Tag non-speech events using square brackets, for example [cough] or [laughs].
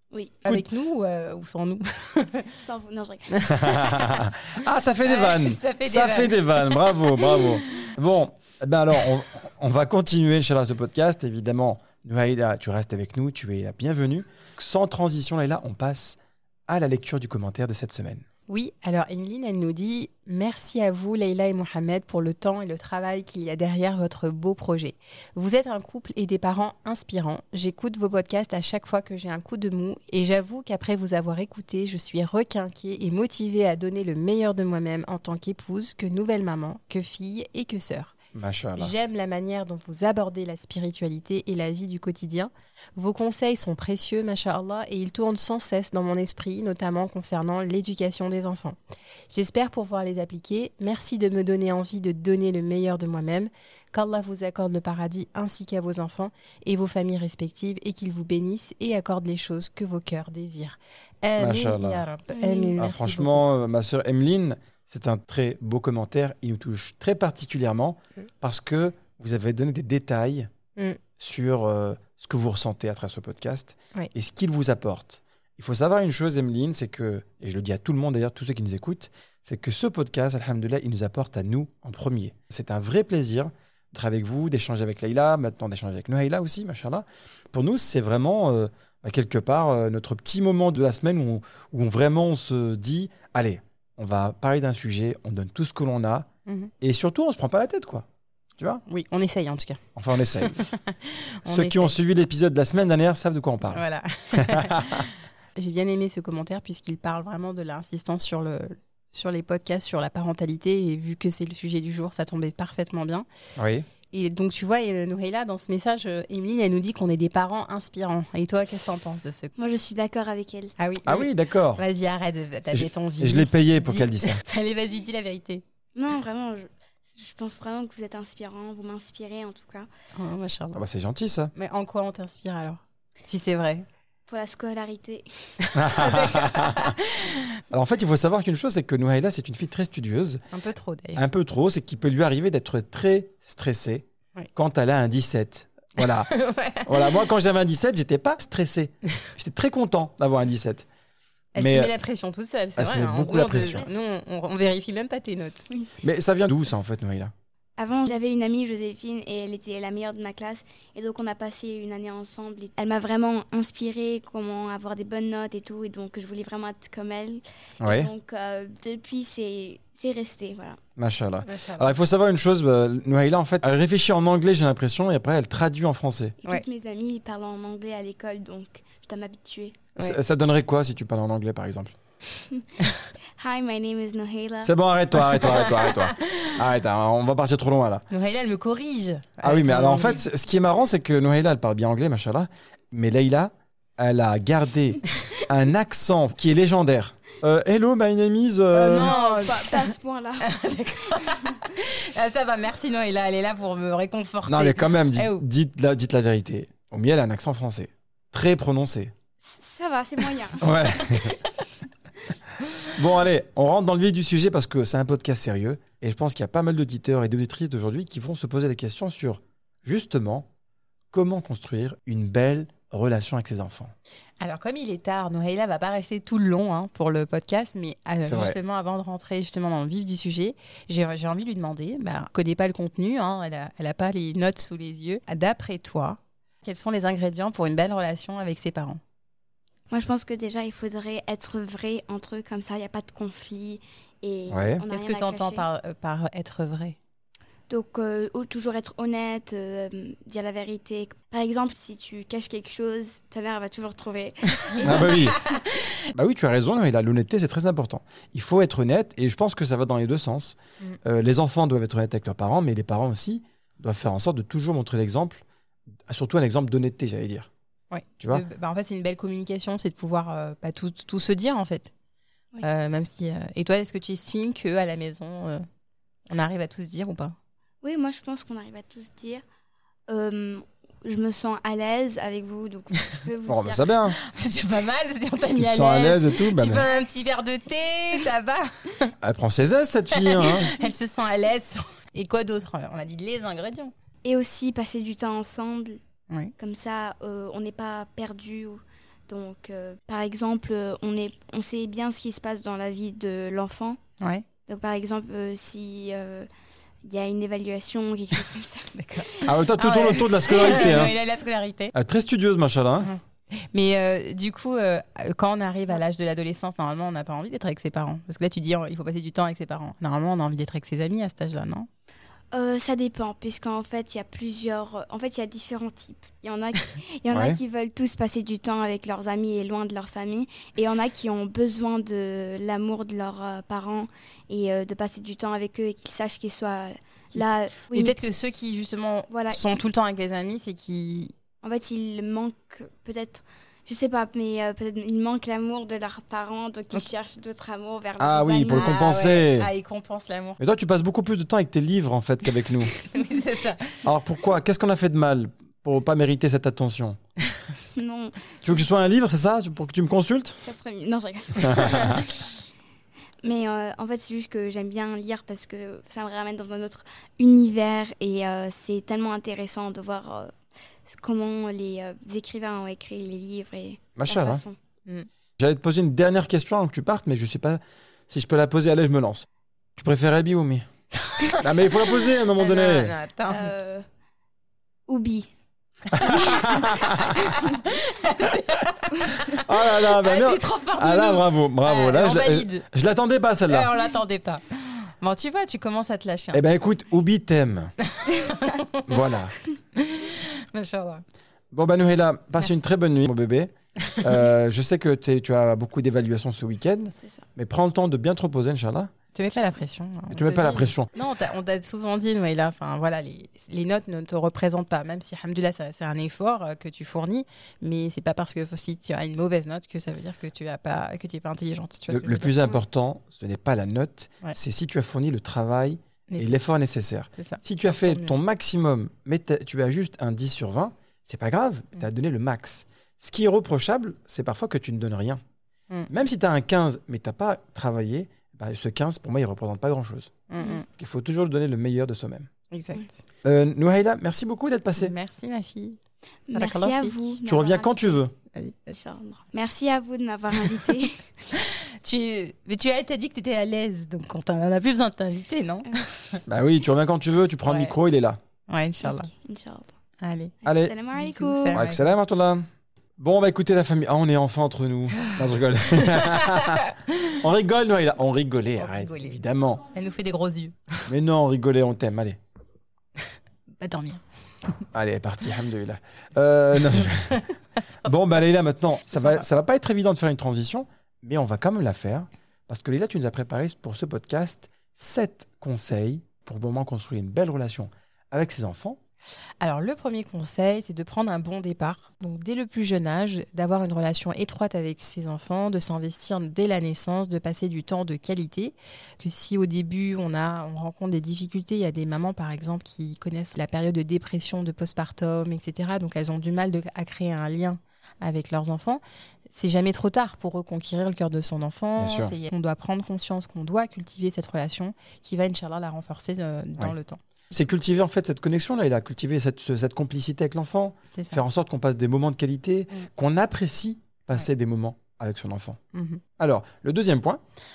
Oui, Avec nous ou, euh, ou sans nous? [laughs] Sans vous. Non, je rigole. Ah, ça fait des vannes. Ça fait des Ça vannes. fait des vannes, bravo, bravo. Bon, ben alors, on, va continuer, Inch'Allah, ce podcast. Évidemment, Nouhaïla, tu restes avec nous, tu es la bienvenue. Sans transition, là, on passe à la lecture du commentaire de cette semaine. Oui, alors Emeline, elle nous dit Merci à vous, Leïla et Mohamed, pour le temps et le travail qu'il y a derrière votre beau projet. Vous êtes un couple et des parents inspirants. J'écoute vos podcasts à chaque fois que j'ai un coup de mou et j'avoue qu'après vous avoir écouté, je suis requinquée et motivée à donner le meilleur de moi-même en tant qu'épouse, que nouvelle maman, que fille et que sœur. J'aime la manière dont vous abordez la spiritualité et la vie du quotidien. Vos conseils sont précieux, mashallah, et ils tournent sans cesse dans mon esprit, notamment concernant l'éducation des enfants. J'espère pouvoir les appliquer. Merci de me donner envie de donner le meilleur de moi-même. Qu'Allah vous accorde le paradis ainsi qu'à vos enfants et vos familles respectives et qu'il vous bénisse et accorde les choses que vos cœurs désirent. Amin, ya Rab. Amin. Amin, Ah, merci franchement, euh, ma sœur Emeline, c'est un très beau commentaire. Il nous touche très particulièrement parce que vous avez donné des détails Mm. sur euh, ce que vous ressentez à travers ce podcast Oui. et ce qu'il vous apporte. Il faut savoir une chose, Emeline, c'est que, et je le dis à tout le monde d'ailleurs, tous ceux qui nous écoutent, c'est que ce podcast, alhamdoulilah, il nous apporte à nous en premier. C'est un vrai plaisir d'être avec vous, d'échanger avec Leïla, maintenant d'échanger avec Noaïla aussi, machallah. Pour nous, c'est vraiment euh, bah, quelque part euh, notre petit moment de la semaine où, où on vraiment on se dit, allez, on va parler d'un sujet, on donne tout ce que l'on a, Mhm. et surtout, on se prend pas la tête, quoi. Tu vois? Oui, on essaye en tout cas. Enfin, on essaye. [laughs] On Ceux qui ont suivi l'épisode de la semaine dernière savent de quoi on parle. Voilà. [laughs] [laughs] J'ai bien aimé ce commentaire puisqu'il parle vraiment de l'insistance sur, le, sur les podcasts, sur la parentalité. Et vu que c'est le sujet du jour, ça tombait parfaitement bien. Oui. Et donc, tu vois, euh, Nouhaila, dans ce message, euh, Emeline, elle nous dit qu'on est des parents inspirants. Et toi, qu'est-ce que t'en penses de ce Moi, je suis d'accord avec elle. Ah oui Ah oui, d'accord. Vas-y, arrête de taper ton vie. Et je l'ai payé pour Dis- qu'elle dise ça. [laughs] Allez, vas-y, dis la vérité. Non, vraiment, je, je pense vraiment que vous êtes inspirant, vous m'inspirez en tout cas. Oh. Ah bah, c'est gentil, ça. Mais en quoi on t'inspire alors? Si c'est vrai. Pour la scolarité. [laughs] Alors, en fait, il faut savoir qu'une chose, c'est que Nouhaïla, c'est une fille très studieuse. Un peu trop d'ailleurs. Un peu trop, c'est qu'il peut lui arriver d'être très stressée Ouais. quand elle a un 17. Voilà. [laughs] voilà. Moi, quand j'avais un 17, j'étais pas stressé. J'étais très content d'avoir un 17. Elle Mais, se euh, met la pression toute seule, c'est elle se vrai. met hein. Beaucoup la pression. Nous, on, on vérifie même pas tes notes. Mais ça vient d'où, ça, en fait, Nouhaïla? Avant, j'avais une amie, Joséphine, et elle était la meilleure de ma classe. Et donc, on a passé une année ensemble. Et Elle m'a vraiment inspirée comment avoir des bonnes notes et tout. Et donc, je voulais vraiment être comme elle. Et donc, euh, depuis, c'est c'est resté. Voilà. machallah. Alors, il faut savoir une chose, bah, en fait, elle réfléchit en anglais, j'ai l'impression, et après, elle traduit en français. Et Ouais. toutes mes amies parlent en anglais à l'école, donc je dois m'habituer. Ouais. Ça, ça donnerait quoi si tu parles en anglais, par exemple? [laughs] Hi, my name is Nohela. C'est bon, arrête-toi, arrête-toi, arrête-toi, arrête-toi. [laughs] Arrête, hein, on va partir trop loin, là. Noélia, elle me corrige. Ah oui, mais alors, en fait, ce qui est marrant, c'est que Nouhaïla, elle parle bien anglais, machallah, mais Leïla, elle a gardé [laughs] un accent qui est légendaire. Euh, hello, my name is... euh, Euh, non, Pas, pas à ce point-là. ah, ça va, merci Noélia, elle est là pour me réconforter. Non, mais quand même, dites, Eh oh. dites la, dites la vérité. Au mieux, elle a un accent français. Très prononcé. Ça va, c'est moyen. Ouais. Bon, allez, on rentre dans le vif du sujet parce que c'est un podcast sérieux. Et je pense qu'il y a pas mal d'auditeurs et d'auditrices d'aujourd'hui qui vont se poser des questions sur, justement, comment construire une belle relation avec ses enfants. Alors, comme il est tard, Noélia va pas rester tout le long hein, pour le podcast, mais euh, vrai. justement, avant de rentrer justement dans le vif du sujet, j'ai envie de lui demander, bah, connaît pas le contenu, hein, elle, a, elle a pas les notes sous les yeux. D'après toi, quels sont les ingrédients pour une belle relation avec ses parents? Moi, je pense que déjà, il faudrait être vrai entre eux, comme ça, il n'y a pas de conflit. Et Ouais. Qu'est-ce que tu entends par, euh, par être vrai? Donc, euh, ou toujours être honnête, euh, dire la vérité. Par exemple, si tu caches quelque chose, ta mère va toujours trouver. Ah bah oui. bah oui, tu as raison, mais l'honnêteté, c'est très important. Il faut être honnête, et je pense que ça va dans les deux sens. Mm. Euh, les enfants doivent être honnêtes avec leurs parents, mais les parents aussi doivent faire en sorte de toujours montrer l'exemple, surtout un exemple d'honnêteté, j'allais dire. Ouais. Tu vois De- bah, En fait, c'est une belle communication, c'est de pouvoir euh, pas tout, tout se dire en fait. Oui. Euh, même si. euh, Et toi, est-ce que tu estimes que à la maison, euh, on arrive à tout se dire ou pas? Oui, moi, je pense qu'on arrive à tous dire. euh, je me sens à l'aise avec vous, donc je peux vous Bon, [laughs] bah, dire. ça bien. [laughs] C'est pas mal, si on t'a Tu mis te à sens à l'aise. et tout. bah, tu veux un petit verre de thé, ça va? Elle prend ses aises, cette fille. hein. [laughs] Elle se sent à l'aise. Et quoi d'autre? On a dit les ingrédients. Et aussi passer du temps ensemble. Oui. Comme ça, euh, on n'est pas perdu. Donc, euh, par exemple, euh, on, est, on sait bien ce qui se passe dans la vie de l'enfant. Ouais, Donc, par exemple, euh, si euh, il y a une évaluation ou quelque chose comme ça. [laughs] d'accord. Ah, toi, tout Ah tourne ouais. autour de la scolarité. [laughs] hein. Il a la scolarité. Ah, très studieuse, machallah. hein. Mais euh, du coup, euh, quand on arrive à l'âge de l'adolescence, normalement, on n'a pas envie d'être avec ses parents. Parce que là, tu dis, il faut passer du temps avec ses parents. Normalement, on a envie d'être avec ses amis à cet âge-là, non? Euh, ça dépend, puisqu'en fait, il y a plusieurs. En fait, il y a différents types. Il y en a qui, [laughs] y en Ouais. a qui veulent tous passer du temps avec leurs amis et loin de leur famille. Et il y en a qui ont besoin de l'amour de leurs euh, parents et euh, de passer du temps avec eux et qu'ils sachent qu'ils soient là. Oui, Et mais peut-être que ceux qui, justement, voilà. sont tout le temps avec les amis, c'est qui. En fait, ils manquent peut-être. Je sais pas, mais euh, peut-être ils manquent l'amour de leurs parents, donc ils cherchent d'autres amours vers Ah leurs oui, amis. pour le Ah, compenser. ouais. Ah, ils compensent l'amour. Mais toi, tu passes beaucoup plus de temps avec tes livres, en fait, qu'avec nous. [laughs] oui, c'est ça. Alors pourquoi? Qu'est-ce qu'on a fait de mal pour pas mériter cette attention? [laughs] Non, Tu veux que je sois un livre, c'est ça? Pour que tu me consultes? Ça serait mieux. Non, je rigole. [laughs] Mais euh, en fait, c'est juste que j'aime bien lire parce que ça me ramène dans un autre univers et euh, c'est tellement intéressant de voir euh, comment les, euh, écrivains ont écrit les livres et la Machallah. façon. J'allais te poser une dernière question avant que tu partes, mais je sais pas si je peux la poser. Allez, je me lance. Tu préfères Abby ou Oumi Ah, [laughs] mais il faut la poser à un moment Ah, donné. non, non, attends. Euh, Oubi. [laughs] Oh là là, [laughs] bah Ah, non. t'es trop fort. Ah là, bravo, bravo. Là, je, l'attendais pas celle-là. on l'attendait pas. Bon, tu vois, tu commences à te lâcher. Eh ben écoute, Oubi t'aime. voilà. [laughs] Machallah. Bon, bah Nouhéla, passe Merci. une très bonne nuit, mon bébé. [laughs] Euh, je sais que tu as beaucoup d'évaluations ce week-end, C'est ça. mais prends le temps de bien te reposer, Inch'Allah. Tu mets pas la pression. hein. Tu mets pas la pression. Non, on t'a- souvent dit, Noéla, enfin voilà, les, les notes ne te représentent pas, même si, alhamdoulilah, ça- c'est un effort euh, que tu fournis, mais c'est pas parce que si tu as une mauvaise note que ça veut dire que tu as pas, que tu es pas intelligente. Tu vois Le, plus important, ce n'est pas la note, Ouais. c'est si tu as fourni le travail et l'effort nécessaire. Si tu as fait mieux. ton maximum, mais tu as juste un 10 sur 20, c'est pas grave, tu as donné le max. Ce qui est reprochable, c'est parfois que tu ne donnes rien. Mm. Même si tu as un 15, mais tu n'as pas travaillé, bah, ce 15, pour moi, il ne représente pas grand-chose. Mm, mm. Il faut toujours donner le meilleur de soi-même. Exact. Euh, Nouhaïla, merci beaucoup d'être passée. Merci, ma fille. Merci à vous. Tu reviens quand tu veux. Merci à vous de m'avoir invité. [laughs] tu... Mais tu as dit que tu étais à l'aise, donc on t'en- on a plus besoin de t'inviter, non? [laughs] Bah oui, tu reviens quand tu veux, tu prends le micro, il est là. Ouais, Inch'Allah. Inch'Allah. Allez. Allez. Salam alaikum. salam. Là. Bon, bah écoutez la famille. Ah, on est enfin entre nous. [laughs] Non, je rigole. [laughs] on rigole, Noëlla. On rigolait, On arrête. rigolait. Évidemment. Elle nous fait des gros yeux. Mais non, on rigolait, on t'aime. Allez. Bah tant mieux. Allez, elle est. Euh, non, je- bon, bah Leïla, maintenant, ça va, ça va pas être évident de faire une transition, mais on va quand même la faire. Parce que Leïla, tu nous as préparé pour ce podcast 7 conseils pour vraiment construire une belle relation avec ses enfants. Alors, le premier conseil, c'est de prendre un bon départ. Donc, dès le plus jeune âge, d'avoir une relation étroite avec ses enfants, de s'investir dès la naissance, de passer du temps de qualité. Que si au début, on, a, on rencontre des difficultés, il y a des mamans, par exemple, qui connaissent la période de dépression, de postpartum, etc. Donc, elles ont du mal à créer un lien avec leurs enfants. C'est jamais trop tard pour reconquérir le cœur de son enfant. On doit prendre conscience qu'on doit cultiver cette relation qui va, Inch'Allah, la renforcer euh, dans Ouais. le temps. C'est cultiver en fait cette connexion, Leïla, cultiver cette, cette complicité avec l'enfant, faire en sorte qu'on passe des moments de qualité, Mm. qu'on apprécie passer des moments avec son enfant. Mhm. Alors, le deuxième point,